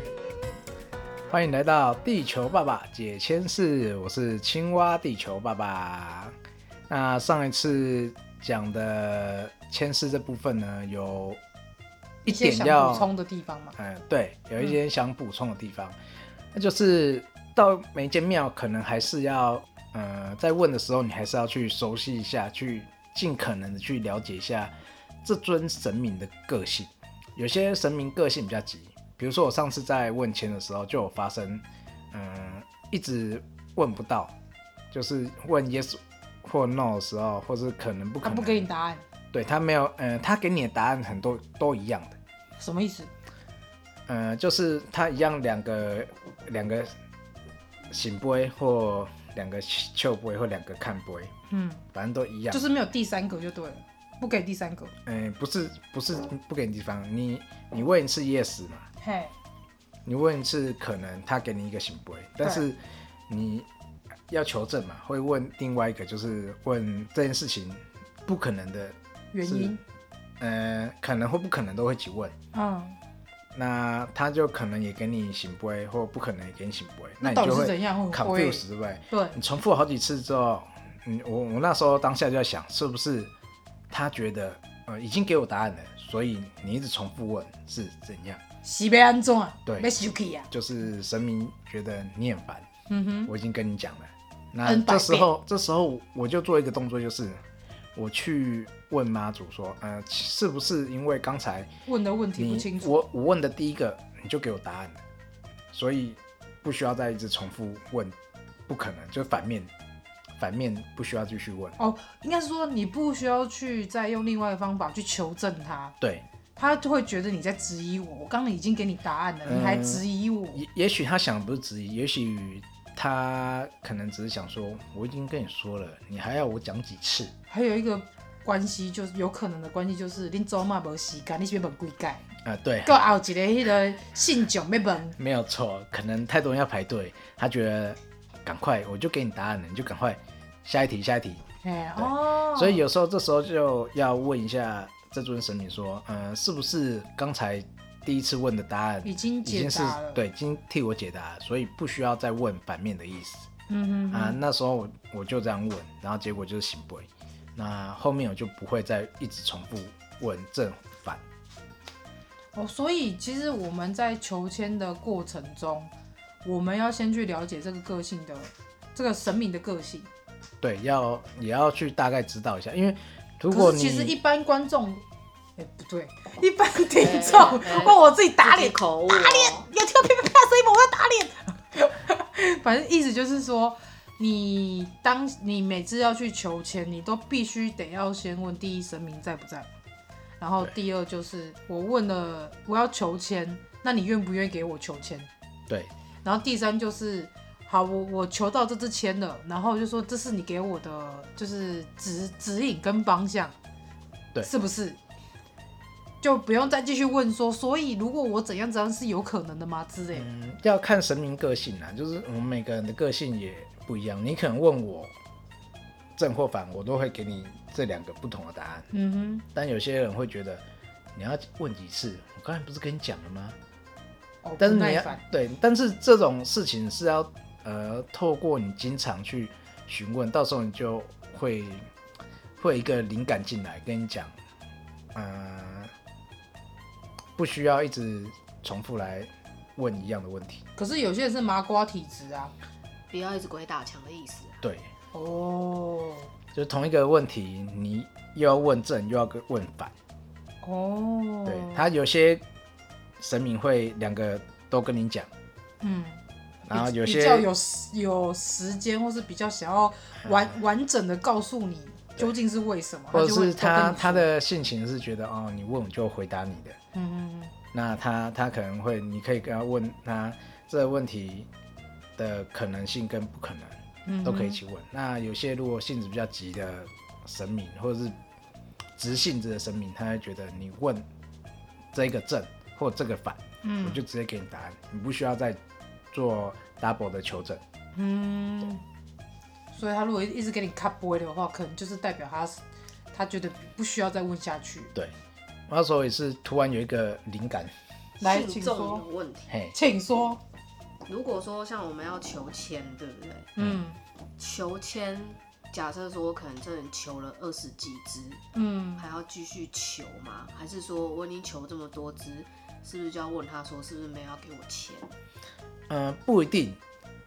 欢迎来到地球爸爸解签室，我是青蛙地球爸爸。那上一次讲的签诗这部分呢，有一一些点想要补充的地方嘛。嗯，对，有一些想补充的地方，那就是到每间庙可能还是要，呃，在问的时候你还是要去熟悉一下，去尽可能的去了解一下这尊神明的个性。有些神明个性比较急，比如说我上次在问签的时候就有发生，嗯、一直问不到，就是问 yes 或 no 的时候，或是可能不可他能，不给你答案，对他没有，呃，他给你的答案很多都一样的。什么意思？呃，就是它一样两个两个醒杯或两个秋杯或两个看杯，嗯，反正都一样。就是没有第三个就对了，不给第三个。呃，不是不是不给你地方，你你问一次 yes 嘛，嘿，你问一次可能他给你一个醒杯，但是你要求证嘛，会问另外一个，就是问这件事情不可能的原是因，呃，可能或不可能都会一起问。嗯，那他就可能也给你醒杯，或不可能也给你醒杯，那你到底就是会怎样会会 confuse 对不对？对，你重复好几次之后，嗯，我我那时候当下就在想，是不是他觉得呃已经给我答案了，所以你一直重复问是怎样？是被安装啊，对被修起啊，就是神明觉得你很烦，嗯哼，我已经跟你讲了。那 N 百这时候，这时候我就做一个动作，就是我去问妈祖说，呃，是不是因为刚才问的问题不你清楚，我我问的第一个你就给我答案了，所以不需要再一直重复问，不可能，就反面反面不需要继续问。哦，应该是说你不需要去再用另外的方法去求证他，对，他就会觉得你在质疑我。我刚刚已经给你答案了，嗯你还质疑我？也也许他想的不是质疑，也许他可能只是想说，我已经跟你说了，你还要我讲几次？还有一个关系就是有可能的关系就是你做嘛无时间，你是要问几届？啊、对，搁后一个迄个信众要问，没有错，可能太多人要排队，他觉得赶快，我就给你答案了，你就赶快下一题，下一题。哎对哦，所以有时候这时候就要问一下这尊神明说，呃，是不是刚才第一次问的答案已经已解经是答了，，对，已经替我解答了，所以不需要再问反面的意思。嗯哼啊，哼，那时候我我就这样问，然后结果就是醒杯。那后面我就不会再一直重复问正反。哦，所以其实我们在求签的过程中，我们要先去了解这个个性的这个神明的个性。对，要也要去大概知道一下，因为如果可你是其实一般观众，哎、不对，一般听众哎 哎问我自己打自己脸，口误、哦。有听到噼噼啪的声音吗？我要打脸。 反正意思就是说，你当你每次要去求签，你都必须得要先问第一神明在不在，然后对第二就是我问了我要求签，那你愿不愿意给我求签？对然后第三就是，好，我我求到这支签了，然后就说这是你给我的，就是指指引跟方向，对是不是？就不用再继续问说，所以如果我怎样怎样是有可能的吗？之类的，嗯，要看神明个性啦，就是我们每个人的个性也不一样。你可能问我正或反，我都会给你这两个不同的答案。嗯但有些人会觉得你要问几次，我刚才不是跟你讲了吗？哼，哦，但是不你耐要烦，对，但是这种事情是要呃透过你经常去询问，到时候你就会会有一个灵感进来跟你讲，呃，不需要一直重复来问一样的问题。可是有些人是麻瓜体质啊，不要一直鬼打墙的意思。对，哦，就是同一个问题，你又要问正又要问反。哦，对，他有些神明会两个都跟你讲，嗯，然后有比些比较有时有时间，或是比较想要完、完整的告诉你究竟是为什么，嗯或者就会是都跟你他他说，的性情是觉得哦，你问我就回答你的，嗯嗯嗯，那他他可能会，你可以跟他问他这个问题的可能性跟不可能嗯都可以一起问。那有些如果性子比较急的神明，或者是直性子的神明，他会觉得你问这个正或这个反，嗯我就直接给你答案，你不需要再做 double 的求证。嗯，所以他如果一直给你卡不会的话，可能就是代表他是他觉得不需要再问下去。对，我那时候也是突然有一个灵感，来，信请众的说，问题。嘿，请说。如果说像我们要求签，对不对？嗯求签，假设说我可能真的求了二十几只，嗯，还要继续求吗？还是说我已经求这么多只，是不是就要问他说是不是没有要给我钱？嗯，不一定，